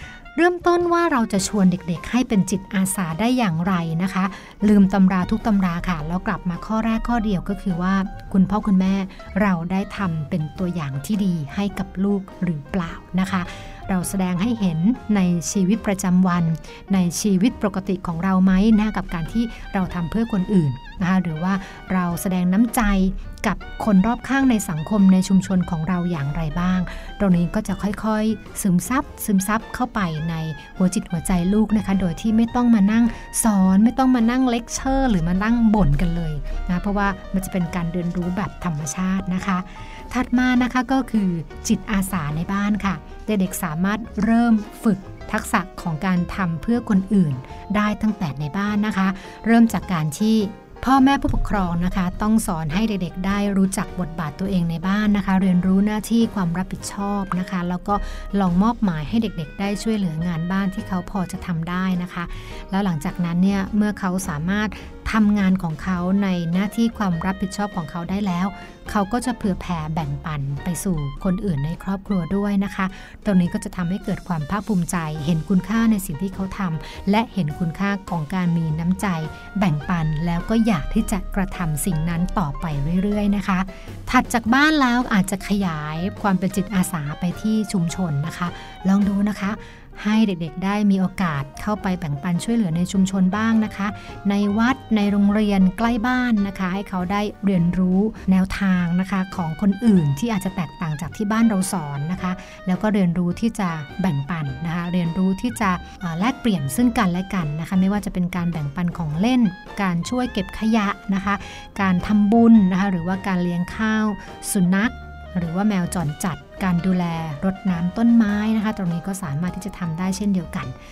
เริ่มต้นว่าเราจะชวนเด็กๆ ให้เป็นจิตอาสาได้อย่างไรนะคะ ลืมตำราทุกตำราค่ะ แล้วกลับมาข้อแรกข้อเดียวก็คือว่า คุณพ่อคุณแม่เราได้ทำเป็นตัวอย่างที่ดีให้กับลูกหรือเปล่านะคะ เราแสดงให้เห็นในชีวิตประจำวัน ในชีวิตปกติของเราไหมนะกับการที่เราทำเพื่อคนอื่นนะคะหรือว่าเราแสดงน้ำใจกับคนรอบข้างในสังคมในชุมชนของเราอย่างไรบ้าง ตรงนี้ก็จะค่อยๆ ซึมซับซึมซับเข้าไปในหัวจิตหัวใจลูกนะคะ โดยที่ไม่ต้องมานั่งสอนไม่ต้องมานั่งเลคเชอร์ หรือมานั่งบ่นกันเลยนะเพราะว่ามันจะเป็นการเรียนรู้แบบธรรมชาตินะคะ ถัดมานะคะก็คือจิตอาสาในบ้านค่ะ เด็กๆสามารถเริ่มฝึกทักษะของการทำเพื่อคนอื่นได้ตั้งแต่ในบ้านนะคะ เริ่มจากการที่ พ่อแม่ผู้ปกครองนะคะ ต้องสอนให้เด็กๆ ได้รู้จักบทบาทตัวเองในบ้านนะคะ เรียนรู้หน้าที่ความรับผิดชอบนะคะ แล้วก็ลองมอบหมายให้เด็กๆ ได้ช่วยเหลืองานบ้านที่เขาพอจะทำได้นะคะ แล้วหลังจากนั้นเนี่ยเมื่อเขาสามารถทำงานของเขาในหน้าที่ความรับผิดชอบของเขาได้แล้ว เขาก็จะเผื่อแผ่แบ่งปันไปสู่คนอื่นในครอบครัวด้วยนะคะ ตรงนี้ก็จะทำให้เกิดความภาคภูมิใจ เห็นคุณค่าในสิ่งที่เขาทำและเห็นคุณค่าของการมีน้ำใจ แบ่งปันแล้วก็อยากที่จะกระทำสิ่งนั้นต่อไปเรื่อยๆนะคะ ถัดจากบ้านแล้วอาจจะขยายความเป็นจิตอาสาไปที่ชุมชนนะคะ ลองดูนะคะ ให้เด็กๆ ได้มีโอกาสเข้าไปแบ่งปันช่วยเหลือในชุมชนบ้างนะคะ ในวัดในโรงเรียนใกล้บ้านนะคะ ให้เขาได้เรียนรู้แนวทางนะคะของคนอื่นที่อาจจะแตกต่างจากที่บ้านเราสอนนะคะ แล้วก็เรียนรู้ที่จะแบ่งปันนะคะ เรียนรู้ที่จะเอ่อแลกเปลี่ยนซึ่งกันและกันนะคะ ไม่ว่าจะเป็นการแบ่งปันของเล่น การช่วยเก็บขยะนะคะ การทำบุญนะคะ หรือว่าการเลี้ยงข้าว สุนัข หรือว่าแมวจรจัด การดูแลรดน้ำต้นไม้นะคะ ตรงนี้ก็สามารถที่จะทำได้เช่นเดียวกัน